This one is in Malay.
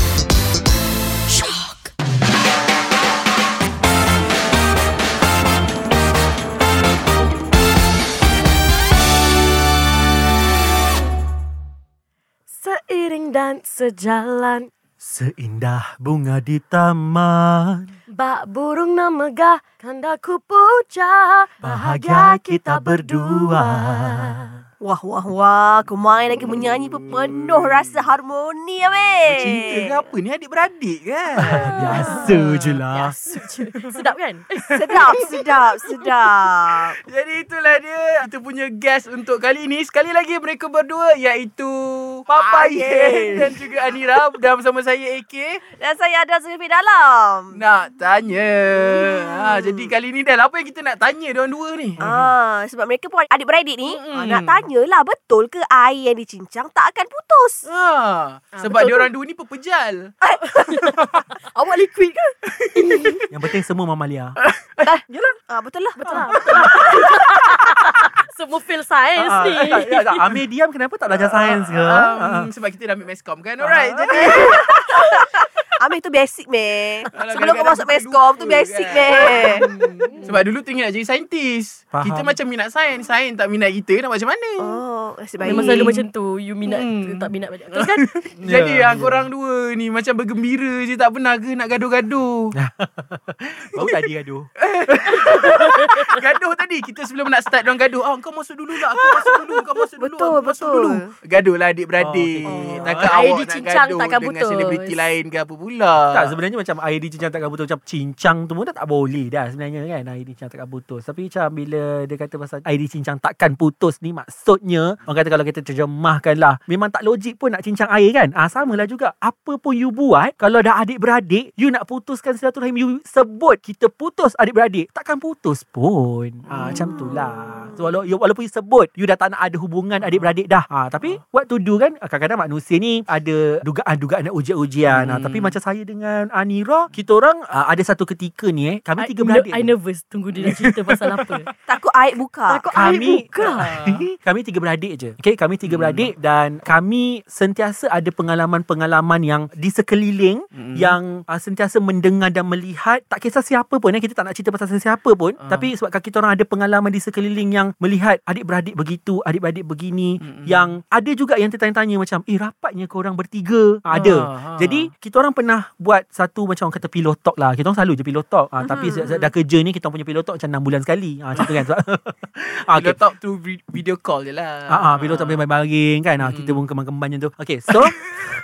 Shock. Seiring dan sejalan Seindah bunga di taman Bak burung nan megah Kandaku puja Bahagia kita berdua Wah wah wah Kumain lagi menyanyi pun penuh rasa harmoni ya weh Cinta ke apa ni adik-beradik kan? Biasa je lah Biasa je. Sedap kan? Sedap, sedap, sedap. Jadi itulah dia kita punya guest untuk kali ini. Sekali lagi mereka berdua iaitu Papa Yen Ayen. dan juga Anira dan bersama saya AK. Dan saya ada Zulfi Dalam. Nak tanya. Ha, jadi kali ni Del, apa yang kita nak tanya diorang dua ni? Ah, sebab mereka pun adik-beradik ni ah, Mm-mm. Nak tanyalah betul ke air yang dicincang tak akan putus Ha, sebab betul diorang dua ni pepejal. Awak liquid kan? Yang penting semua mamalia ah, Betul lah Betul lah Semua feel science Ha, Ah, ni tak, ya, tak, tak. Amir diam kenapa tak belajar sains ke? Um, sebab kita dah ambil meskom kan? Alright, jadi Amir tu basic meh Alah, Sebelum kau kadang-kadang masuk kita meskom tu lupa, basic kan? meh sebab dulu tu ingat nak jadi saintis. Faham. Kita macam minat sains, sains tak minat kita nak macam mana? Oh, nasib baik Memang selalu macam tu You minat Hmm. Tak minat banyak Terus kan? Jadi yeah, yang korang dua ni macam bergembira je tak pernah ke nak gaduh-gaduh. Baru tadi aduh gaduh tadi kita sebelum nak start orang gaduh. Ah kau masuk dulu lah, aku masuk dulu, kau masuk dulu, Betul, aku masuk betul. dulu. Gaduh lah adik-beradik. Oh, okay. Oh, Takkan Air awak nak dicincang gaduh takkan dengan putus. selebriti lain ke apa pula. Tak sebenarnya macam air di cincang takkan putus Macam cincang tu pun dah tak boleh dah sebenarnya kan Air di cincang takkan putus Tapi macam bila dia kata pasal air di cincang takkan putus ni Maksudnya Orang kata kalau kita terjemahkan lah Memang tak logik pun nak cincang air kan ah, Sama lah juga Apa pun you buat Kalau dah adik-beradik You nak putuskan silaturahim You sebut kita putus adik-beradik Takkan putus pun ah, Macam tu lah so, wala- you- Walaupun you sebut You dah tak nak ada hubungan adik-beradik dah ah, Tapi what to do kan Kadang-kadang manusia ni Ada dugaan-dugaan nak ujian-ujian ah, Hmm. Tapi macam saya dengan Anira Kita orang ah, ada satu ketika ni eh I, Kami tiga beradik I nervous Tunggu dia nak cerita pasal apa Takut air buka Takut air Kami- Ah. buka kami tiga beradik je. Okay, kami tiga beradik dan kami sentiasa ada pengalaman-pengalaman yang di sekeliling Mm. yang uh, sentiasa mendengar dan melihat tak kisah siapa pun eh kita tak nak cerita pasal siapa pun Ah. tapi sebab kita orang ada pengalaman di sekeliling yang melihat adik-beradik begitu, adik-beradik begini Mm-mm. yang ada juga yang tertanya-tanya macam eh rapatnya korang bertiga. Ah, ada. ha. Jadi kita orang pernah buat satu macam orang kata pillow talk lah. Kita orang selalu je pillow talk. Ah, tapi Mhm. sejak dah kerja ni kita orang punya pillow talk macam 6 bulan sekali. Ah macam tu kan. Sebab- Ah, okay. Bila talk tu vi- video call je lah. Ah, ah pillow talk boleh baring-baring kan. Ah, kita Mm. pun kembang-kembang macam tu. Okay, so Hmm.